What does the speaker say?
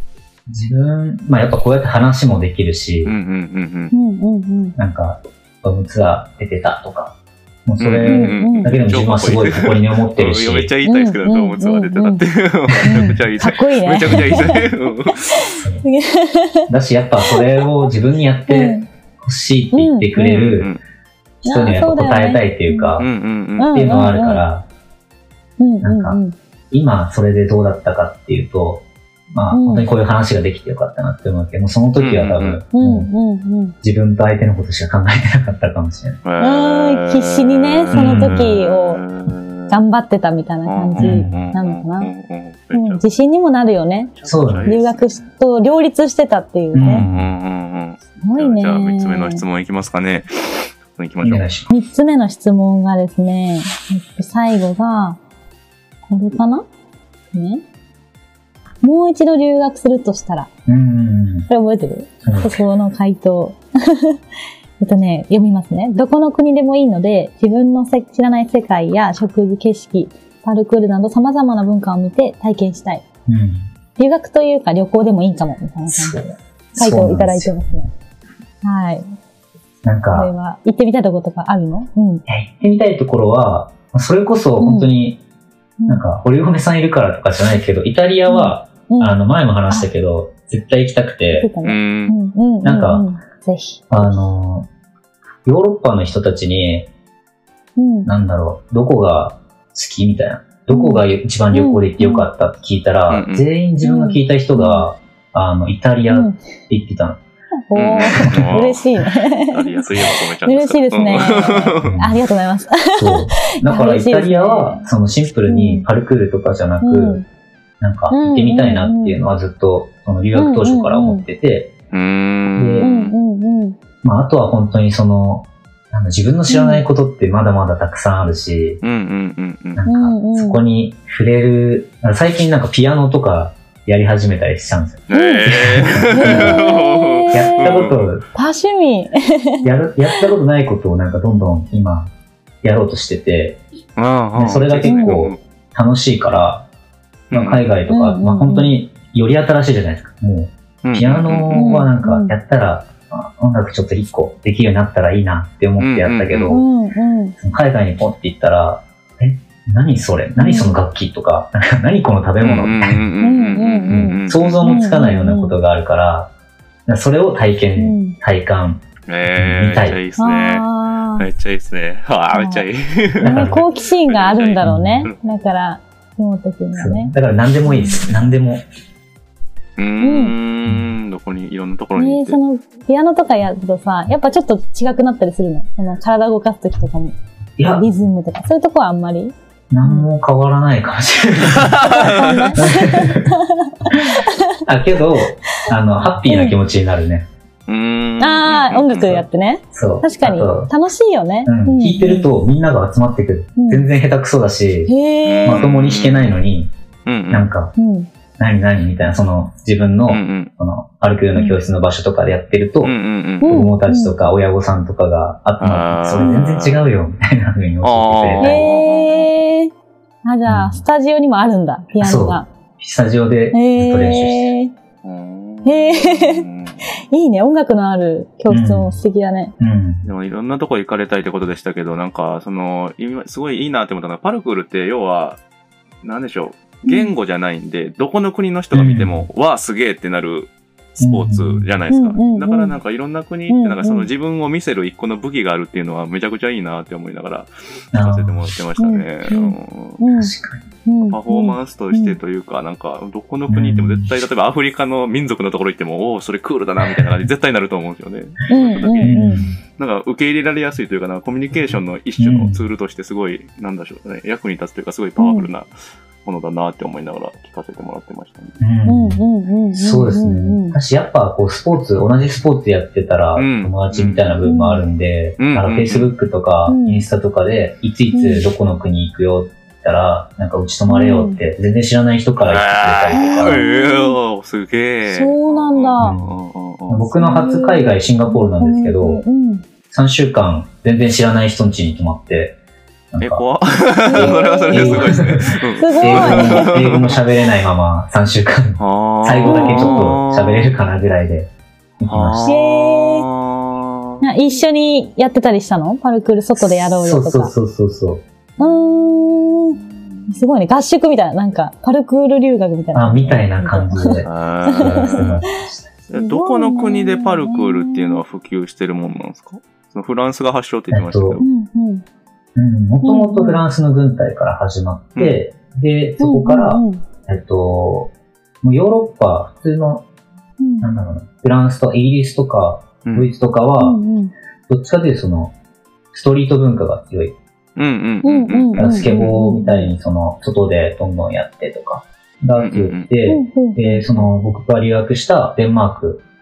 自分、まあやっぱこうやって話もできるし、うん、うん、うんうんなんか、ドームツアー出てたとか、もうそうん。れうん。だけでも自分はすごい誇りに思ってるし、めっちゃ言いたいですけど、動物は出てたって。めちゃくちゃ言ういん。かたっい。こいいめねち。ゃくちゃ言いたい。だしやっぱそれを自分にやっうてんほしいって言ってくれる人にはやっぱ応えたいっていうか、うんっうんうん。ていうのはあるから、うんうんうん。今それでどうだったかっていうと、まあうん本当にこういう話ができてよかったなって思うけど、もうその時は多分、うんもううんうん。自分と相手のことしか考えてなかったかもしれない。あー必死にね、その時を張頑張ってたみたいな感じなのかな。うん自信にもなるよね。そうだね。留学と両立してたっていううね。うんんうんうん。すごいね。じゃあ、3つ目の質問いきますかね。つに行きましょおう願い。します。三つ目の質問がですね、えっと最後が、これかなね。もう一度留学するとしたら、うん。これ覚えてるここの回答。 えっとね、読みますね。どこの国でもいいので、自分のせ知らない世界や食事、景色、パルクールなど様々な文化を見て体験したい。うん。留学というか旅行でもいいかも、みたいなそ感う。じ。回答いただいてそうなんですよますね。はい。なんこれか、は、行ってみたいとことかあるのうん。いや行ってみたいところは、それこそ本当に、うんなんか、堀米さんいるからとかじゃないけど、イタリアは、うん。あの、前も話したけど、絶対行きたくて、そうだうねん。うんうん。なんかうう、ぜひ。あの、ヨーロッパの人たちに、うん。なんだろう、どこが好きみたいな。どこが一番旅行で行ってよかったって聞いたら、うんうん全員自分が聞いた人が、あの、イタリアって言ってたの。おー、うん嬉しいね。ありがとうございます。嬉しいですね。うんありがとうございます。そう。だからイ嬉しいですねタリアは、そのシンプルにパルクールとかじゃなく、うんなんか行ってみたいなっていうのはずっと、その留学当初から思ってて、う。うんんうんうん。まあ、あとは本当にその、なんだ自分の知らないことってまだまだたくさんあるし、うんうんうんうん。なんか、そこに触れる、あ最近なんかピアノとかやり始めたりしたんですよ。えへーやったこと、多趣味。やる、やったことないことをなんかどんどん今、やろうとしてて、ー。それが結構楽しいから、まあ海外とか、うんまあ本当により新しいじゃないですか。も外う、ピアノはなんうんかやったら、まあ音楽ちょっと一個できるようになったらいいなって思ってやったけど、ううんうん。海外にポンって行ったら、え、何それ何その楽器とか、 なんか何この食べ物、想像もつかないようなことがあるから、それをう体験、ん。体感。ええ、めっちゃいいですね。あめっちゃいいですね。はあ、めっちゃいい。だかあ。ら、好奇心があるんだろうね。だから、紐と君はそうね。だから何でもいいです。何でも。うん。どこに、いろんなところに行ねってそ。の、ピアノとかやるとさ、やっぱちょっと違くなったりするの。その体動かすときとかも。いや、リズムとか。そういうとこはあんまり何も変わらないかもしれない。わかんない。あ、けど、あの、ハッピーな気持ちになるね。うん。ああ、音楽やってね。そう。確かにあ。と楽しいよね。うん、うん聞いてるとみんなが集まってくる。うん全然下手くそだし、へえ。まともに弾けないのに、うん。なんか、うん。何何みたいな、その、自分の、うんその、アルクールの教室の場所とかでやってると、うん。う子んうん。うん供たちとか親御さんとかが集まって、あーそれ全然違うよ、みたいな風に教えてあてー、へえ。あ、じゃうあ、んスタジオにもあるんだ、ピアノが。スタジオでずっと練習してへえ。いいね、音楽のある教室も素敵だね。る。うん。でもいろんなとこ行かれたいってことでしたけど、なんか、その、今、すごいいいなって思ったのは、パルクールって要は、なんでしょう、言語じゃないんで、どこの国の人が見ても、わあ、すげえってなるスポーツじゃないですか。うんうんうんだからなんかいろんな国って、なんかその自分を見せる一個の武器があるっていうのは、めちゃくちゃいいなって思いながら、聞かせてもらってましたね。うんうんうん。確かうに。んパフォーマンスとしてというか、なんか、どこの国行っても絶対、例えばアフリカの民族のところ行っても、おお、それクールだな、みたいな 感じで絶対なると思うんですよね。うんうんうんうん。なんか受け入れられやすいというかな、コミュニケーションの一種のツールとしてすごい、なんだしょうね、役に立つというか、すごいパワフルなものだなって思いながら聞かせてもらってましたね。うんうんうん。そうですんね。ん私やっぱこうスポーツ、同じスポーツやってたらうん友達みたいな部分もあるんで、うんなんか Facebook とかうんインスタとかで、いついつどこの国行くよって言ったら、なんかうち泊まれよって、全然知らない人から言ってくれたりとか、ええすげえ。そうなんだだ。僕の初海外シンガポールなんですけうんど、うんうん3週間全然知らない人ん家に泊まって、なんえ、か怖っそれはそれですごいですね。すごい。英語も怖い英語も喋れないまま3週間、最後だけちょっと喋れるかなぐらいで行きました。へえな一緒にやってたりしたのパルクール外でやろうよとそうか。そうそうそううーん。すごいね。合宿みたいな。なんか、パルクール留学みたそ。いうあ、な。みたいな感じで。あーどこの国でパルクールっていうのは普及してるもんなんですかそのフランスが発祥って言ってましたけどえっう。んうん。うん、もともとフランスの軍隊から始まって、で、そこから、うんうんえっと、もうヨーロッパ、普通の、うんなんだろうな、フランスとイギリスとか、うんドイツとかうは、んうんどっちかというとその、ストリート文化が強い。うんうんうんうん。うんうんスケボーみたいにその、外でどんどんやってとか、が強くうて、んうんで、その、僕が留学したデンマーク